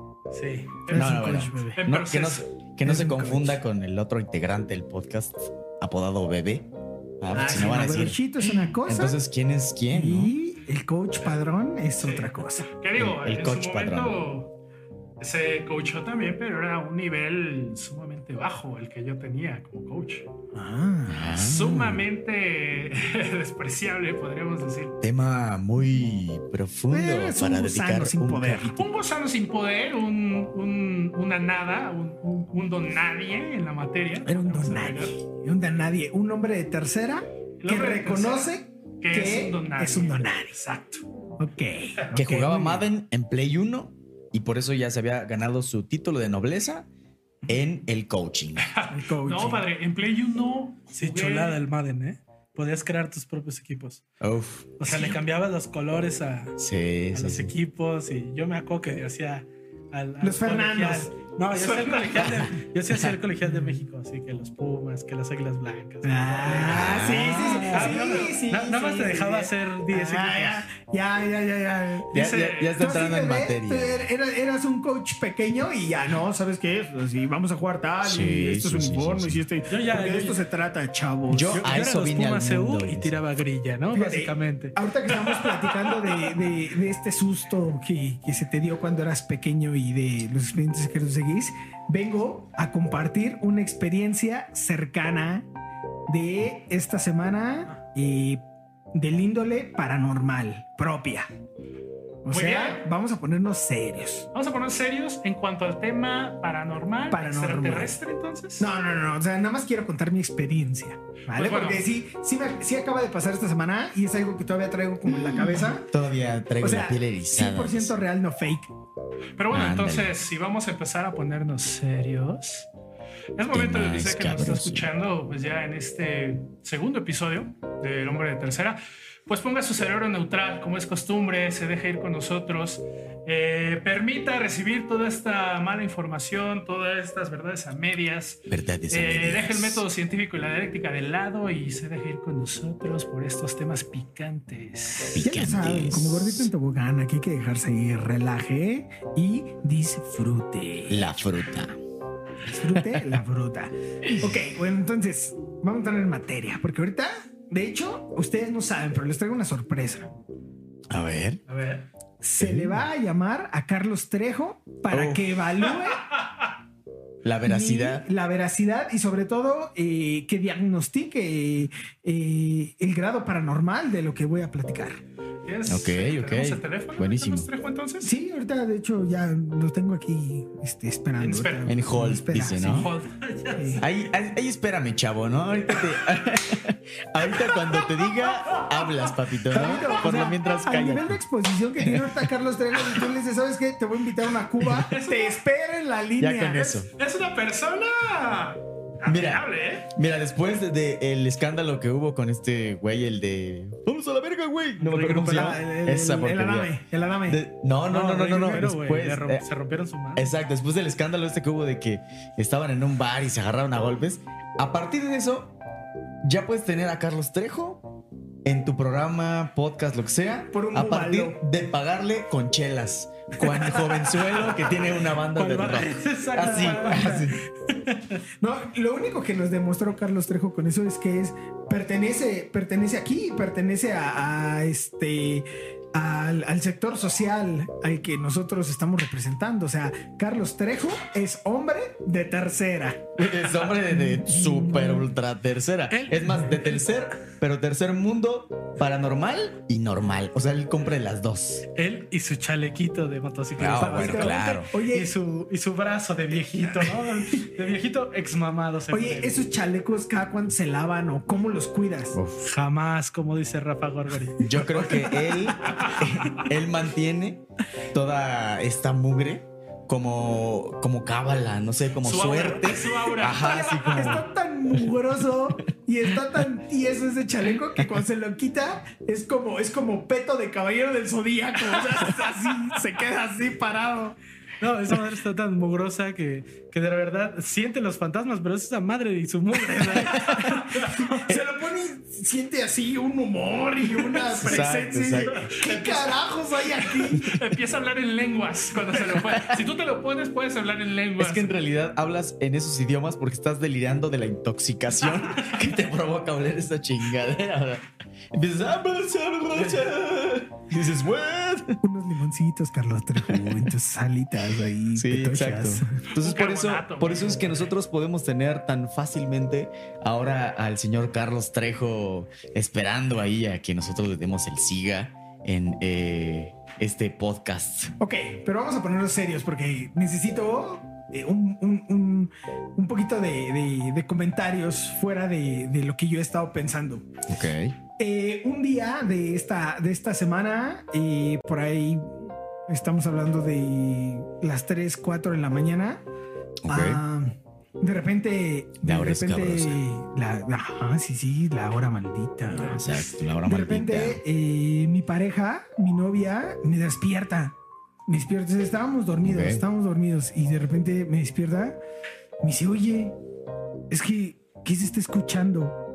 Sí. Eras No, un no, coach bueno. bebé. En No, que no, proceso. que no Es se un confunda coach. con el otro integrante del podcast apodado Bebé. Ah, porque Ah, si sí, no van a no, decir. bebecito es una cosa. Entonces, ¿quién es quién? no? Y el coach padrón es Sí. otra cosa. ¿Qué digo? El- el en coach su momento se coachó también, pero era un nivel sumamente bajo el que yo tenía como coach. Ah. Ah. Sumamente eh, despreciable, podríamos decir. Tema muy profundo Bueno, Eh, es un gusano para dedicar sin un poder. capítulo. Un gusano sin poder, un, un- una nada, un, un, un don nadie en la materia. Era un Vamos don a nadie. agregar. Un don nadie. Un hombre de tercera El que hombre de reconoce Que es un don nadie. es un don nadie. Exacto. Ok. que ok, jugaba muy bien. Madden en Play 1 y por eso ya se había ganado su título de nobleza en el coaching. El coaching. No, padre, en Play 1. Sí, jugué- chulada el Madden, ¿eh? Podías crear tus propios equipos. Uf, O sea, le cambiabas los colores a, a sí, sí, los sí. equipos y yo me acuerdo que hacía al, al Los Fernandos. colegial. No, yo hacía el colegial de, yo sí hacía el colegial de México, así que los Pumas, que las Águilas Blancas. Ah, sí, Ah, no, no, sí, sí, sí, sí, na- nada más sí, te sí, dejaba sí. hacer 10 Ah, equipos. ya, ya, ya, ya, ya. Ya, Dice- ya- ya está Tú así, entrando en bebé, tú materia. er- era- eras un coach pequeño y ya no, ¿sabes qué? Pues, Si vamos a jugar tal, Sí, y estos sí, sí, uniformes sí, sí. y este. Yo ya- porque yo de esto ya- se trata, chavos. Yo- Yo, A yo era eso los vine al Pumas CU mundo, y dice. tiraba grilla, ¿no? Fíjate, Básicamente. Ahorita que estamos platicando de, de- de este susto que, que se te dio cuando eras pequeño y de los expedientes que nos seguís, vengo a compartir una experiencia cercana de esta semana eh, del índole paranormal propia. O Muy sea, bien. vamos a ponernos serios. Vamos a poner serios en cuanto al tema paranormal, Paranormal. extraterrestre, entonces. No, no, no. O sea, nada más quiero contar mi experiencia. ¿Vale? Pues bueno. Porque sí, sí, me- sí acaba de pasar esta semana y es algo que todavía traigo como en Mm. la cabeza. Todavía traigo O sea, la piel erizada. 100% real, no fake. Pero bueno, Ándale. entonces, si vamos a empezar a ponernos serios, Es momento de Temas que nos está cabrosos. escuchando, pues ya en este segundo episodio de El Hombre de Tercera, pues ponga su cerebro neutral, como es costumbre, se deje ir con nosotros, eh, permita recibir toda esta mala información, todas estas verdades a medias, Verdades. a eh, medias. deje el método científico y la dialéctica de lado y se deje ir con nosotros por estos temas picantes. Ya lo saben, Picantes. como gordito en tobogán, aquí hay que dejarse ir, relaje y disfrute. La fruta. Disfrute la fruta. Ok, bueno, entonces vamos a entrar en materia, porque ahorita, de hecho, ustedes no saben, pero les traigo una sorpresa. A ver. A ver, Se le va a llamar a Carlos Trejo para Oh. que evalúe La veracidad. mi- la veracidad y sobre todo eh, que diagnostique eh, eh, el grado paranormal de lo que voy a platicar. ¿tienes, Ok, eh, ok. tenemos el teléfono? Buenísimo. ¿Los Trejo, entonces? Sí, ahorita de hecho ya lo tengo aquí este, esperando. En espera. Ahorita- En hold, dice, ¿no? Hold. Ya Sí. Ahí, ahí, ahí espérame, chavo, ¿no? Ahorita, te- ahorita cuando te diga, hablas, papito, Amigo, ¿no? o Por sea, lo mientras Al nivel de callas. exposición que tiene ahorita Carlos Trejo, y tú le dices, ¿sabes qué? Te voy a invitar a una Cuba. Este, Te espero en la línea. Ya con eso. Es una persona. Mira. admirable, ¿eh? Mira, después del de, el escándalo que hubo con este güey, el de. ¡Vamos a la verga, güey! No me acuerdo cómo se llama. El- el- Esa el porquería. adame, el adame. De- no, no, no, no, no, no. primero, güey, Después, le rom- eh, se rompieron su mano. Exacto, después del escándalo este que hubo de que estaban en un bar y se agarraron a golpes. A partir de eso, ya puedes tener a Carlos Trejo en tu programa, podcast, lo que sea. Por un a partir búbalo. de pagarle con chelas. Juan Jovenzuelo, que tiene una banda de rock. Así, así. No, lo único que nos demostró Carlos Trejo con eso es que es pertenece, pertenece aquí, pertenece a, a este al, al sector social al que nosotros estamos representando. O sea, Carlos Trejo es hombre de tercera. Es hombre de, de super ultra tercera. Él- Es más, de tercer, pero tercer mundo, paranormal y normal. O sea, él compra las dos. Él y su chalequito de motocicleta. Ah, bueno, básicamente. claro. Oye, Y su, y su brazo de viejito, ¿no? De viejito exmamado. se oye, puede. esos chalecos cada cuando se lavan o cómo los cuidas. Uf. Jamás, como dice Rafa Gorgori. Yo creo que él, él mantiene toda esta mugre como, como cábala, no sé, como Su aura, suerte. su aura. Ajá, así como. Está tan mugroso y está tan tieso ese chaleco que cuando se lo quita es como, es como peto de caballero del zodíaco. O sea, es así, se queda así parado. No, esa madre está tan mugrosa que, que de la verdad siente los fantasmas, pero es esa madre y su mugre. ¿verdad? Se lo pone y siente así un humor y una Exacto, presencia. exacto. ¿Qué carajos hay aquí? Empieza a hablar en lenguas cuando se lo pone. Si tú te lo pones, puedes hablar en lenguas. Es que en realidad hablas en esos idiomas porque estás delirando de la intoxicación que te provoca oler esa chingadera. Empiezas. "Ah, bla, bla, bla, bla". Y dices, ¿what? Unos limoncitos, Carlos Trejo, en tus salitas ahí. Sí, exacto. Entonces, Un por eso, carbonato, por güey. eso es que nosotros podemos tener tan fácilmente ahora al señor Carlos Trejo esperando ahí a que nosotros le demos el siga en eh, este podcast. Ok, pero vamos a ponernos serios porque necesito eh, un, un- un- un poquito de, de- de comentarios fuera de, de lo que yo he estado pensando. Ok. Eh, un día de esta, de esta semana, eh, por ahí estamos hablando de las 3, 4 de la mañana. Ah, de repente, La de hora repente, la, ajá, sí, sí, la hora maldita. Exacto, la hora De repente, eh, mi pareja, mi novia, me despierta. Me despierta. Entonces, Estábamos dormidos, Ok. estábamos dormidos. Y de repente me despierta. Me dice, oye, es que, ¿qué se está escuchando?